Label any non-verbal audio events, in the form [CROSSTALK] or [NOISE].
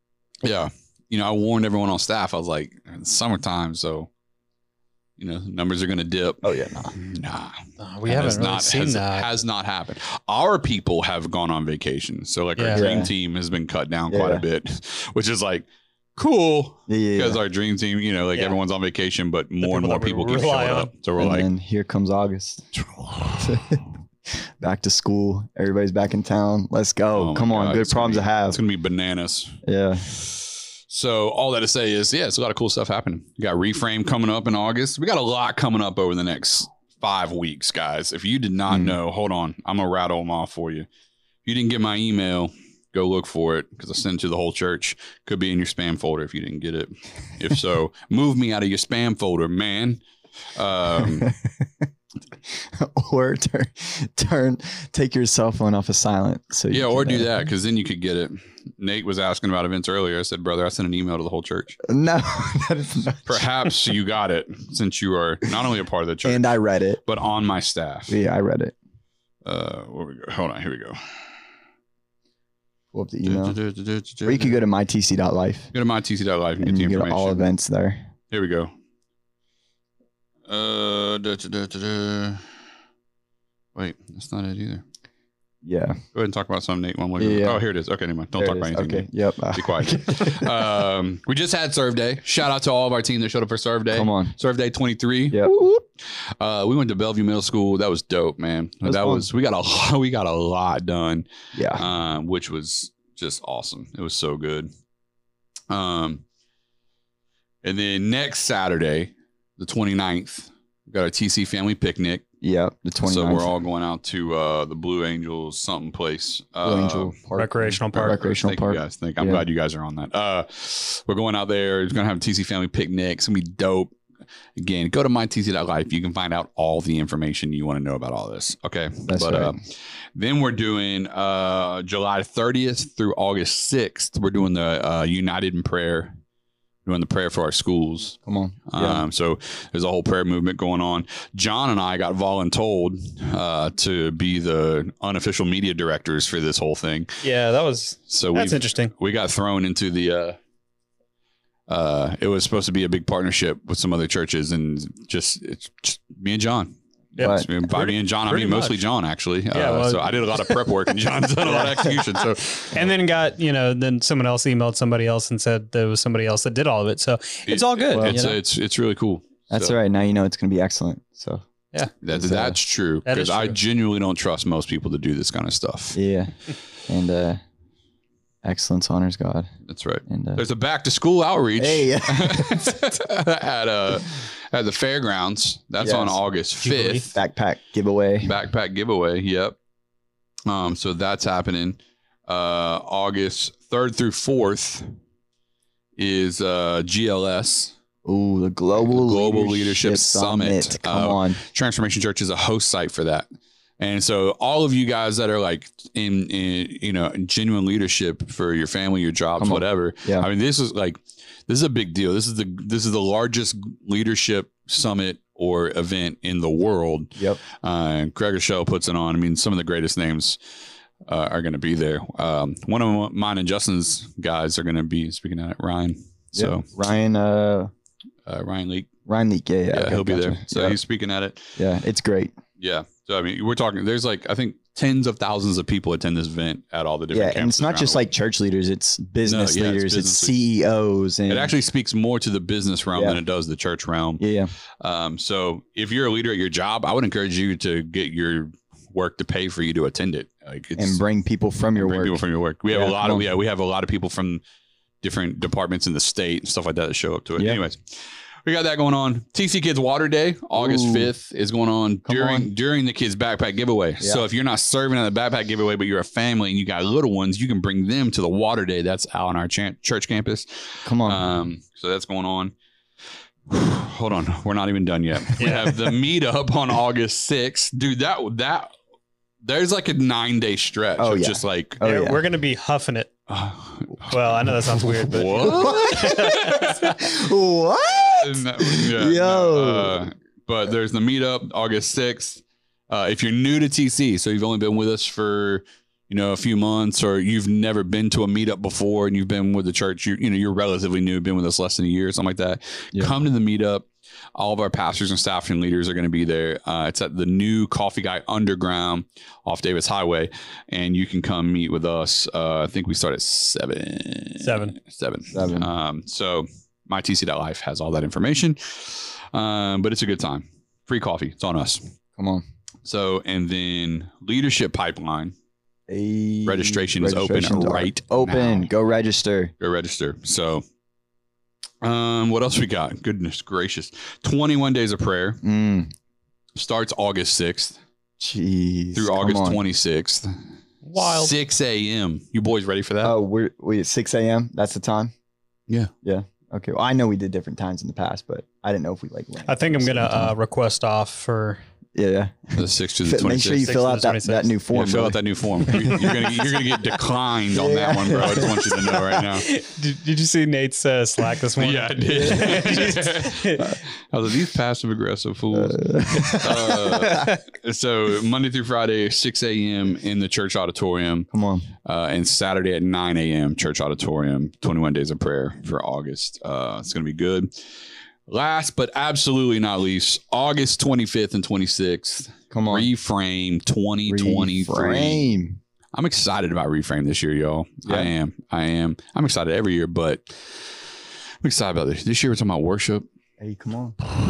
Yeah. You know, I warned everyone on staff. I was like, it's summertime, so you know, numbers are gonna dip. Oh yeah, nah. Nah. Uh, we That has haven't really seen has, that. has not happened. Our people have gone on vacation. So like Yeah. our dream Yeah. team has been cut down quite Yeah. a bit, [LAUGHS] which is like cool. Yeah, yeah. Because yeah. our dream team, you know, like Yeah. everyone's on vacation, but more and more people that we people keep rely showing on. up. So we're and like, then here comes August. [LAUGHS] back to school. Everybody's back in town. Let's go. Oh my Come on, God, good it's gonna problems be- to have. [LAUGHS] It's gonna be bananas. yeah. So all that to say is, yeah, it's a lot of cool stuff happening. We got reframe coming up in August. We got a lot coming up over the next five weeks, guys. If you did not Hmm. Mm. know, hold on, I'm gonna rattle them off for you. If you didn't get my email, go look for it because I sent it to the whole church. Could be in your spam folder if you didn't get it. [LAUGHS] If so, move me out of your spam folder, man. Um, [LAUGHS] or turn, turn, take your cell phone off of silent. So you Yeah, can, or do uh, that because then you could get it. Nate was asking about events earlier. I said, brother, I sent an email to the whole church. [LAUGHS] No, that is not. Perhaps you got it since you are not only a part of the church, And I read it. but on my staff. Yeah, I read it. Uh, where we go? Hold on. Here we go. Pull up the You email. Or you could could go to mytc.life Go to mytc.live and get and the you get information. all events there. Here we go. Uh, da, da, da, da, da. Wait, that's not it either. Yeah. Go ahead and talk about something, Nate. One way. Yeah. Oh, here it is. Okay, never mind. Don't There talk it about is. anything. Okay. Yep. Uh, [LAUGHS] Be quiet. Nate. um, we just had Serve Day. Shout out to all of our team that showed up for Serve Day. Come on. Serve Day 23. Yep. Uh, we went to Bellevue Middle School. That was dope, man. was that fun. was we got a lot, [LAUGHS] we got a lot done Yeah. um, which was just awesome. It was so good. Um, and then next Saturday, the 29th, we got our TC family picnic. Yeah. The 29th. So we're all going out to uh, the Blue Angels something place. Blue Uh, Angel Park. recreational park. Recreational Thank park. You guys, think I'm Yeah. glad you guys are on that. Uh, we're going out there. We're gonna have a TC family picnic. It's gonna be dope. Again, go to mytc.life. You can find out all the information you want to know about all this. Okay, That's but right. uh, then we're doing uh, July 30th through August 6th. We're doing the uh, United in Prayer, doing the prayer for our schools. Come on. Yeah. Um, so there's a whole prayer movement going on. John and I got voluntold uh, to be the unofficial media directors for this whole thing. Yeah, that was So that's we interesting. we got thrown into the. Uh, uh, it was supposed to be a big partnership with some other churches, and just, it's just me and John. Yeah. But- I mean, by Pretty- me and John, I pretty mean mostly much. John actually. Yeah, uh, well- so I did a lot of prep work, and John's done a [LAUGHS] lot of execution. So And then got you know then someone else emailed somebody else and said there was somebody else that did all of it. So it's all good. well, it's you know? it's it's really cool. That's So right. Now you know it's going to be excellent. So, That, It's, uh, that's true That because is I true. genuinely don't trust most people to do this kind of stuff. [LAUGHS] yeah. and uh, excellence honors God. That's right. And uh, There's a back to school outreach. Hey. [LAUGHS] at uh at the fairgrounds. That's on Yes. August Jubilee. fifth. backpack giveaway. backpack giveaway. Yep. Um, so that's happening. Uh, August third through fourth is uh, GLS Ooh, the Global, Global Leadership Summit. Come Uh, on. Transformation Church is a host site for that. And so all of you guys that are like in, in you know genuine leadership for your family, your jobs, Come on. whatever. Yeah. I mean, this is like this is a big deal. This is the this is the largest leadership summit or event in the world. Yep. Uh, Gregor Shell puts it on. I mean, some of the greatest names uh, are going to be there. Um, one of mine and Justin's guys are going to be speaking at it, Ryan. So Yep. Ryan, uh, uh, Ryan Leak, Ryan Leak. Yeah, yeah. yeah, okay, he'll be gotcha. there. So Yep. he's speaking at it. yeah, it's great. Yeah. So I mean, we're talking. There's like I think tens of thousands of people attend this event at all the Yeah, different. and it's campuses not around just the like church leaders; it's business yeah, it's leaders, it's, business CEOs, and world. It actually speaks more to the business realm Yeah. than it does the church realm. yeah, Um, so if you're a leader at your job, I would encourage you to get your work to pay for you to attend it. Like it's and bring people from your bring work. people from your work. We have Yeah, a lot come of on. yeah, we have a lot of people from different departments in the state and stuff like that that show up to it. Yeah. Anyways, we got that going on. TC Kids Water Day, August Ooh. fifth, is going on Come during on. during the kids backpack giveaway. So if you're not serving at the backpack giveaway, but you're a family and you got little ones, you can bring them to the Water Day. That's out on our chan church campus. Come on, Um, so that's going on. [SIGHS] Hold on, we're not even [LAUGHS] done yet. We Yeah. have the meetup on August 6th. dude. That that there's like a nine day stretch Oh, of yeah. just like oh Yeah, yeah, We're gonna be huffing it. uh, [LAUGHS] Well, I know that sounds weird, [LAUGHS] but [LAUGHS] what? what? No, yeah, Yo. no, uh, but there's the meetup August 6th. Uh, if you're new to TC, so you've only been with us for you know a few months, or you've never been to a meetup before, and you've been with the church, you you know you're relatively new, been with us less than a year, something like that. Yeah. Come to the meetup. All of our pastors and staff and leaders are going to be there. Uh, it's at the new Coffee Guy Underground off Davis Highway, and you can come meet with us. Uh, I think we start at seven. Seven. Seven. Seven. Um, so mytc.life has all that information. Um, but it's a good time. Free coffee. It's on us. Come on. So, and then leadership pipeline. A- Registration is open registrations are right Open. now. Go register. Go register. So, um, what else we got? Goodness gracious. 21 days of prayer Mm. starts August 6th Jeez. through come August on. 26th. wild. 6 a.m. You boys ready for that? Oh, we're we at six a.m. That's the time. Yeah. Yeah. Okay. Well, I know we did different times in the past, but I didn't know if we like. went I think I'm at the gonna same time. uh, request off for Yeah. The six to the F- Make sure you 26th. fill out Six to the that, that 26th. new Yeah, form. fill bro. out that new form. You- You're gonna you're gonna get declined on that one, bro. I just want you to know [LAUGHS] right now. [LAUGHS] Did, did you see Nate's uh, Slack this morning? Yeah, I [LAUGHS] [LAUGHS] did. I was like, these passive aggressive fools. Uh, so Monday through Friday, 6 a.m. in the church auditorium, [LAUGHS] Come on. uh, and Saturday at 9 a.m. church auditorium. 21 days of prayer for August. Uh, it's gonna be good. Last but absolutely not least, August 25th and 26th, Come on. reframe 2023. Reframe. I'm excited about reframe this year, y'all. I Yeah. am. I am. I'm excited every year, but I'm excited about this. This year we're talking about worship. Hey, come [SIGHS] on.